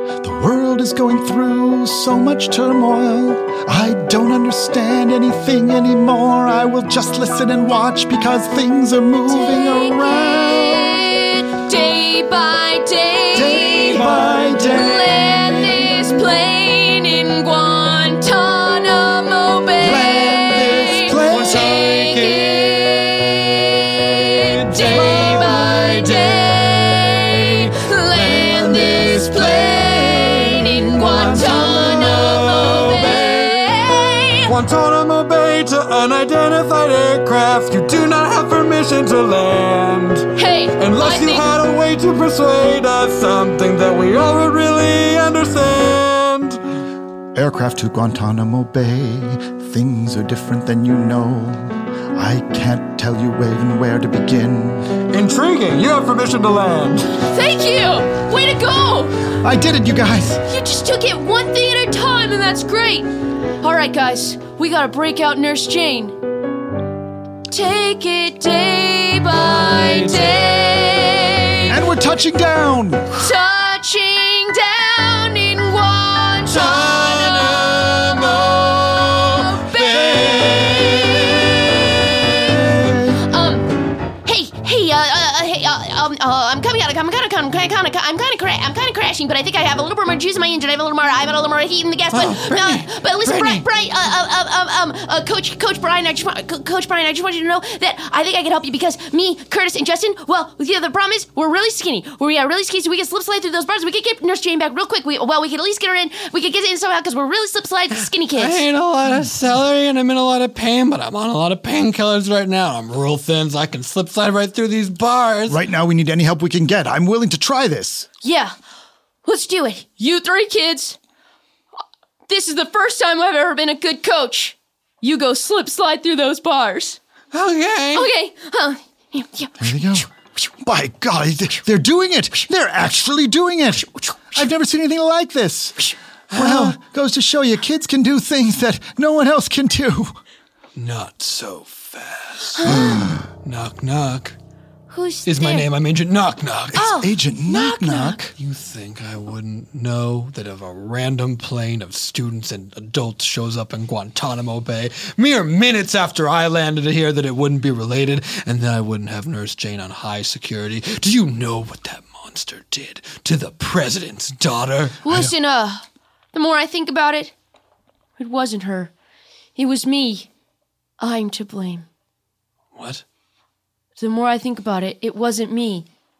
The world is going through so much turmoil. I don't understand anything anymore. I will just listen and watch because things are moving around Day by day, day by land day. this plane in Guantanamo Bay. Land this plane. Take it day by day. Land this plane in Guantanamo Bay. Guantanamo Bay to unidentified aircraft. You do not have permission to land. Hey, I Unless you think- had a way to persuade us something that we all would really understand. Aircraft to Guantanamo Bay. Things are different than you know. I can't tell you even where to begin. Intriguing. You have permission to land. Thank you. Way to go. I did it, you guys! You just took it one thing at a time, and that's great. All right, guys, we gotta break out Nurse Jane. Take it day by day, And we're touching down! touching down in Guantanamo Bay. Um, hey, hey, uh, uh, hey, uh, um, uh, I'm coming out. I'm kind of, I'm kind of, I'm kind of, I'm kind of, cra- I'm kind of crashing, but I think I have a little bit more juice in my engine. I have a little more, I have a little more heat in the gas. But, uh, but listen, Brian, Brian, uh, uh, um, um, uh, Coach, Coach Brian, I just, want- Co- Coach Brian, I just want you to know that I think I can help you because me, Curtis, and Justin. Well, the other problem is we're really skinny. We are really skinny, so we can slip slide through those bars. We could get Nurse Jane back real quick. We, well, we could at least get her in. We could get in somehow because we're really slip slide skinny kids. I ate a lot of celery and I'm in a lot of pain, but I'm on a lot of painkillers right now. I'm real thin, so I can slip slide right through these bars. Right now, we need any help we can get. I'm willing to try this. Yeah, let's do it. You three kids. This is the first time I've ever been a good coach. You go slip slide through those bars. Okay. Okay. Huh. Yeah, yeah. There they go. By God, th- they're doing it. They're actually doing it. I've never seen anything like this. Well, goes to show you, kids can do things that no one else can do. Not so fast. knock, knock. Who's Is my there? name I'm Agent Knock Knock. Oh. Agent Knock Knock. You think I wouldn't know that if a random plane of students and adults shows up in Guantanamo Bay, mere minutes after I landed here, that it wouldn't be related, and then I wouldn't have Nurse Jane on high security? Do you know what that monster did to the president's daughter? Listen, uh, the more I think about it, it wasn't her. It was me. I'm to blame. What? The more I think about it, it wasn't me.